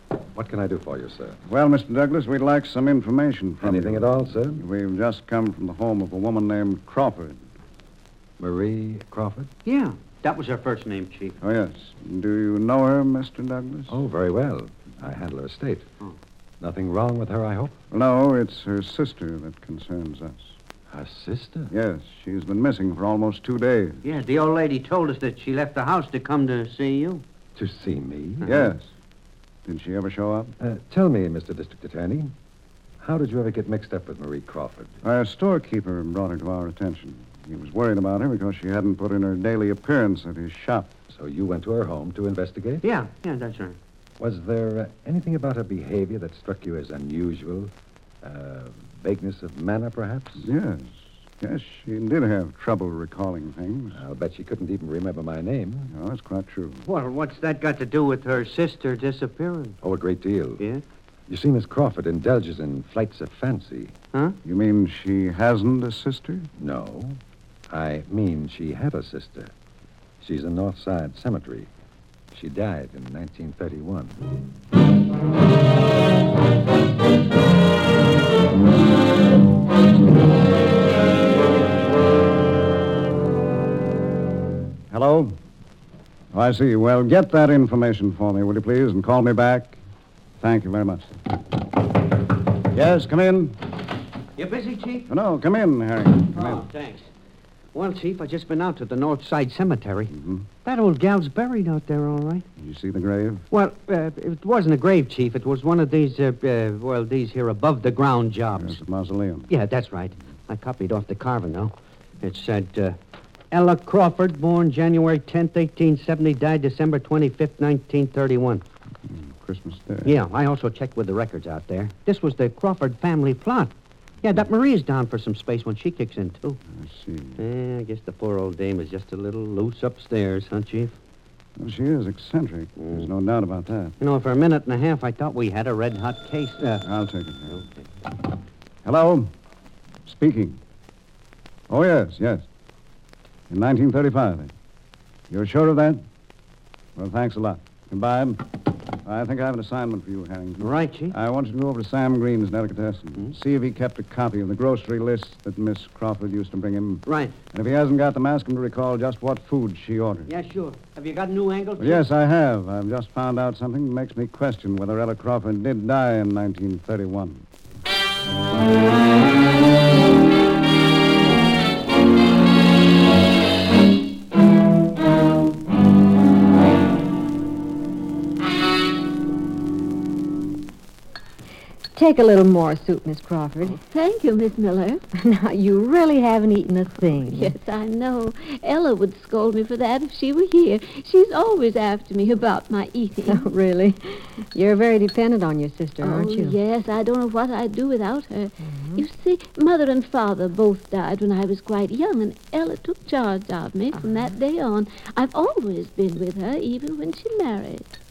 what can I do for you, sir? Well, Mr. Douglas, we'd like some information from Anything you. at all, sir? We've just come from the home of a woman named Crawford. Marie Crawford? Yeah, that was her first name, Chief. Oh, yes. Do you know her, Mr. Douglas? Hmm. Oh, very well. I handle her estate. Oh. Nothing wrong with her, I hope? No, it's her sister that concerns us. Her sister? Yes, she's been missing for almost two days. Yeah, the old lady told us that she left the house to come to see you. To see me? Yes. Did she ever show up? Uh-huh. Uh, tell me, Mr. District Attorney, how did you ever get mixed up with Marie Crawford? Our storekeeper brought her to our attention. He was worried about her because she hadn't put in her daily appearance at his shop. So you went to her home to investigate? Yeah, yeah, that's right. Was there uh, anything about her behavior that struck you as unusual? Uh, vagueness of manner, perhaps? Yes. Yes, she did have trouble recalling things. I'll bet she couldn't even remember my name. No, that's quite true. Well, what's that got to do with her sister disappearing? Oh, a great deal. Yeah? You see, Miss Crawford indulges in flights of fancy. Huh? You mean she hasn't a sister? No. I mean she had a sister. She's in North Side Cemetery. She died in 1931. Hello? Oh, I see. Well, get that information for me, will you please, and call me back? Thank you very much. Yes, come in. You busy, Chief? Oh, no, come in, Harry. Come oh, in. thanks. Well, Chief, I just been out to the North Side Cemetery. Mhm. That old gal's buried out there, all right. You see the grave? Well, uh, it wasn't a grave, Chief. It was one of these, uh, uh, well, these here above the ground jobs. Yes, the mausoleum. Yeah, that's right. I copied off the carving, though. It said, uh, Ella Crawford, born January 10th, 1870, died December 25th, 1931. Christmas Day. Yeah, I also checked with the records out there. This was the Crawford family plot. Yeah, that Marie's down for some space when she kicks in, too. I see. Eh, I guess the poor old dame is just a little loose upstairs, huh, Chief? Mm. Well, she is eccentric. There's no doubt about that. You know, for a minute and a half, I thought we had a red hot case. Uh, I'll take it. Harry. Hello? Speaking. Oh, yes, yes. In 1935. eh? You're sure of that? Well, thanks a lot. Goodbye. I think I have an assignment for you, Harrington. right, Chief. Hmm? I want you to go over to Sam Green's delicatessen. See if he kept a copy of the grocery list that Miss Crawford used to bring him. Right. And if he hasn't got them, ask him to recall just what food she ordered. Yeah, sure. Have you got a new angle? Well, yes, I have. I've just found out something that makes me question whether Ella Crawford did die in 1931. Take a little more soup, Miss Crawford. Thank you, Miss Miller. now, you really haven't eaten a thing. Yes, I know. Ella would scold me for that if she were here. She's always after me about my eating. Oh, really? You're very dependent on your sister, aren't Oh, you? Mm-hmm. yes. I don't know what I'd do without her. You see, Mother and Father both died when I was quite young, and Ella took charge of me from Uh-huh. that day on. I've always been with her, even when she married.